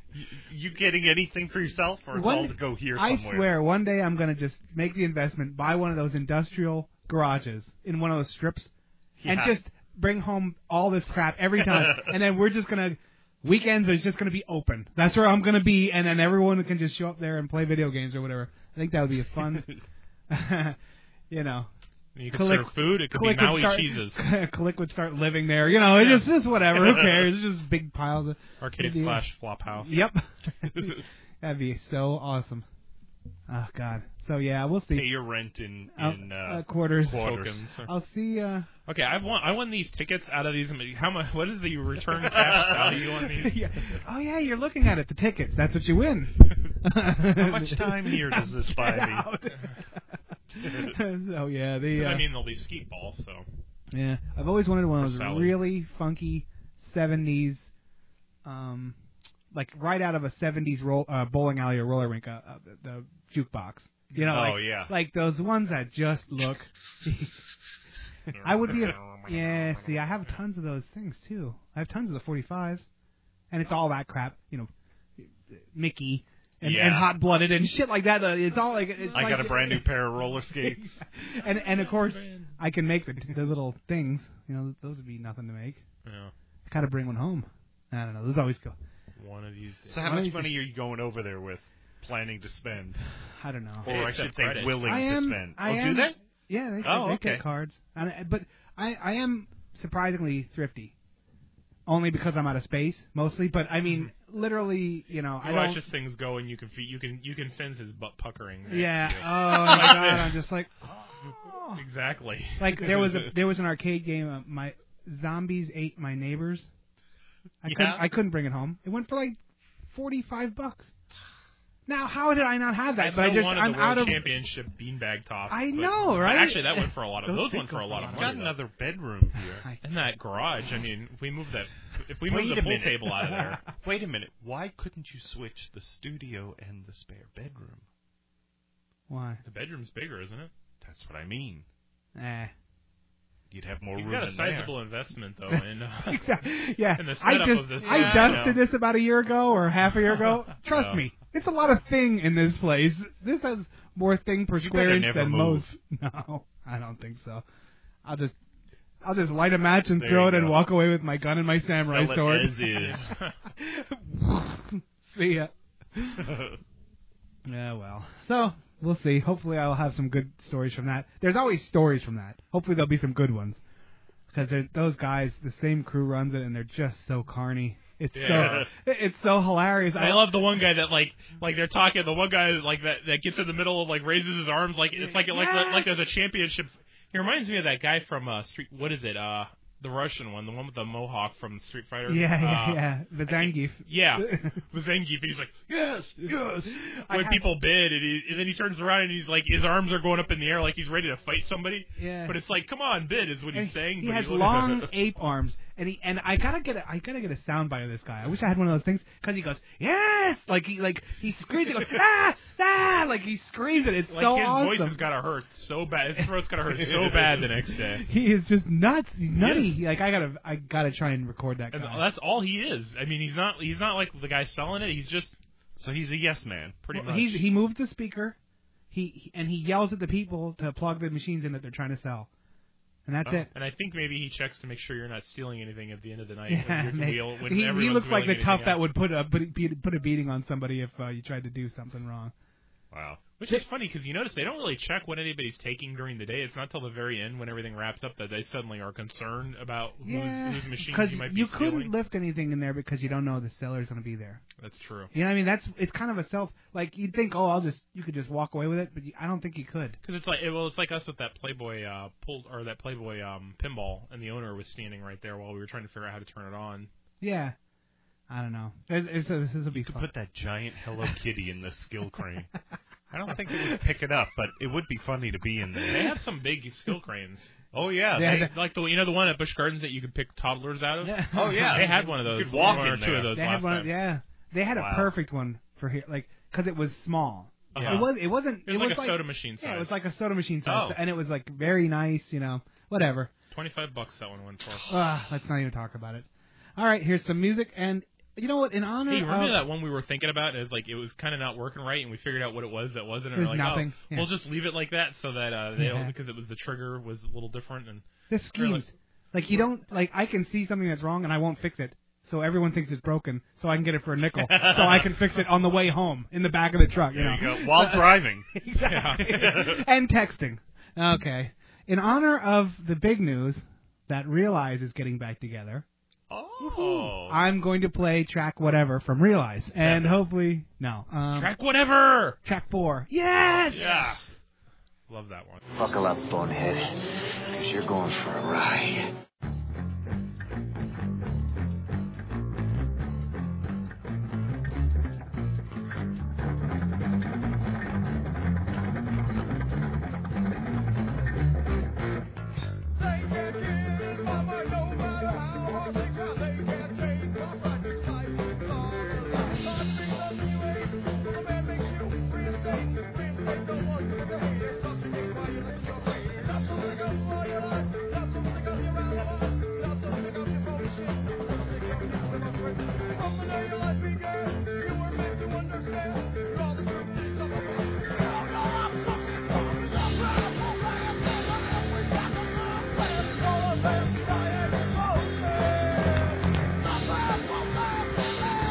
you getting anything for yourself, or it's One- all to go here I somewhere? swear, one day I'm gonna just make the investment, buy one of those industrial garages in one of those strips, and Yeah. just bring home all this crap every time. and then we're just gonna weekends is just gonna be open. That's where I'm gonna be, and then everyone can just show up there and play video games or whatever. I think that would be a fun, you know. You could Click- serve food. It could Click be Maui would start, cheeses, Click would start living there. You know, it's Yeah. just, just whatever. Who cares? It's just big piles of. arcade Yeah. slash flop house. Yep. That'd be so awesome. Oh God. So yeah, we'll Pay see. your rent in I'll- in uh, uh, quarters. quarters. Tokens. I'll see. Uh, Okay, I won. I won these tickets out of these. How much? What is the return cash value on these? yeah. Oh yeah, you're looking at it. The tickets. That's what you win. How much time here does this buy me? so yeah, the. Uh, I mean, they'll be skeet balls. So yeah, I've always wanted one of Or those salad. really funky '70s. Um, like right out of a '70s roll, uh, bowling alley or roller rink, uh, uh, the, the jukebox. You know, Oh, like, yeah. like those ones that just look. I would be. A, yeah, see, I have tons of those things too. I have tons of the 45s, and it's all that crap. You know, Mickey and, and Yeah. hot blooded and shit like that. Uh, It's all like it's I like, got a brand new pair of roller skates. and and of course, I can make the, the little things. You know, those would be nothing to make. Yeah. I gotta bring one home. I don't know. Those always go. One of these days. So how Why much is money are you going over there with? Planning to spend, I don't know. or I It's a should say, credit. willing I am. to spend. I oh, am, do they? Yeah, they, Oh, they okay. take cards. And I, but I, I am surprisingly thrifty, only because I'm out of space mostly. But I mean, Mm-hmm. literally, you know, I You watch don't. as things go, and you can fe- you can you can sense his butt puckering. That's yeah. good. Oh my god! I'm just like, oh. Exactly. like there was a there was an arcade game. Of my zombies ate my neighbors. I couldn't Yeah. I couldn't bring it home. It went for like forty five bucks. Now how did I not have that? I but I still just wanted I'm the out world of championship beanbag top. I but- know, right? Actually, that went for a lot of Those those things went for a cost lot a lot of I've of money. got though. another bedroom here. In that garage, I mean, if we move that, if we Wait move a the pool minute. table out of there, Wait a minute. Why couldn't you switch the studio and the spare bedroom? why? the bedroom's bigger, isn't it? That's what I mean. Eh. You'd have more He's room got a in there. sizable investment though, and uh, Exactly. Yeah. And the I setup just of this- I Yeah, I dusted know. this about a year ago or half a year ago. Trust Yeah. me, it's a lot of thing in this place. This has more thing per square better inch never than move. most. No, I don't think so. I'll just I'll just light a match and There throw you it and go. walk away with my gun and my samurai Sell it sword. as is. see ya. Yeah, well. So we'll see. Hopefully, I'll have some good stories from that. There's always stories from that. Hopefully, there'll be some good ones because those guys, the same crew runs it, and they're just so carny. It's Yeah. so it- it's so hilarious. I love the one guy that like like they're talking. The one guy like that that gets in the middle of like raises his arms like it's like like Yeah. like there's a championship. He reminds me of that guy from uh Street. What is it? Uh, the Russian one, the one with the mohawk from Street Fighter. Yeah, Uh, yeah, yeah. Vazangif. Yeah, with Zangief, and he's like, yes, yes. I When have- people bid, and, he, and then he turns around and he's like, his arms are going up in the air like he's ready to fight somebody. Yeah. But it's like, come on, bid is what And he's saying. He but has he's looking- long ape arms, and he and I gotta get a, I gotta get a soundbite of this guy. I wish I had one of those things because he goes yes, like he like he screams, he goes ah ah, like he screams it. It's like so his awesome. voice has gotta hurt so bad. His throat's gotta hurt so bad the next day. He is just nuts. He's nutty. Yes. Like I gotta, I gotta try and record that And guy. that's all he is. I mean, he's not he's not like the guy selling it. He's just so he's a yes man. pretty Well, much. he's- he moves the speaker, he, he- and he yells at the people to plug the machines in that they're trying to sell, and that's it. and I think maybe he checks to make sure you're not stealing anything at the end of the night. Yeah, when you're- man. wheel- when he, he everyone's looks like wheeling the anything tough out. that would put a put, a- put a beating on somebody if uh, you tried to do something wrong. Wow. Which is funny because you notice they don't really check what anybody's taking during the day. It's not till the very end when everything wraps up that they suddenly are concerned about whose, whose because machines you you, might be couldn't stealing. lift anything in there because you don't know the seller's going to be there. That's true. You know what I mean? That's it's kind of a self like you'd think. Oh, I'll just you could just walk away with it, but you, I don't think you could. Because it's like well, it's like us with that Playboy uh, pulled or that Playboy um, pinball, and the owner was standing right there while we were trying to figure out how to turn it on. Yeah, I don't know. It's, it's, this will be You could fun. put that giant Hello Kitty in the skill crane. I don't think it would pick it up, but it would be funny to be in They there. have some big skill cranes, Oh yeah. Yeah, they- that- like the you know the one at Busch Gardens that you could pick toddlers out of. Yeah. oh yeah. They had one of those. You could walk one or in two there. of those They last had one. time. Yeah, they had Wow. a perfect one for here, like because it was small. Uh-huh. It was. It wasn't. It was like a soda machine Yeah, size. it was like a soda machine size, Oh. and it was like very nice. You know, whatever. Twenty-five bucks that one went for. Ugh, let's not even talk about it. All right, here's some music, and you know what? In honor Hey, remember of that one we were thinking about? As like it was kind of not working right, and we figured out what it was that It wasn't. And was we're like, nothing, oh, yeah. we'll just leave it like that so that uh, they Yeah. don't because it was the trigger was a little different. And the schemes, like you don't like I can see something that's wrong and I won't fix it. So everyone thinks it's broken, so I can get it for a nickel, so I can fix it on the way home in the back of the truck. You There know, you go. While driving. Exactly. Yeah. and texting. Okay. In honor of the big news that Realize is getting back together, Oh. I'm going to play track whatever from Realize, Seven. and hopefully no um, track whatever. track four. Yes. Yeah. Love that one. Buckle up, bonehead, because you're going for a ride. Papa, no matter how hard they try, they can't change Papa. His life is all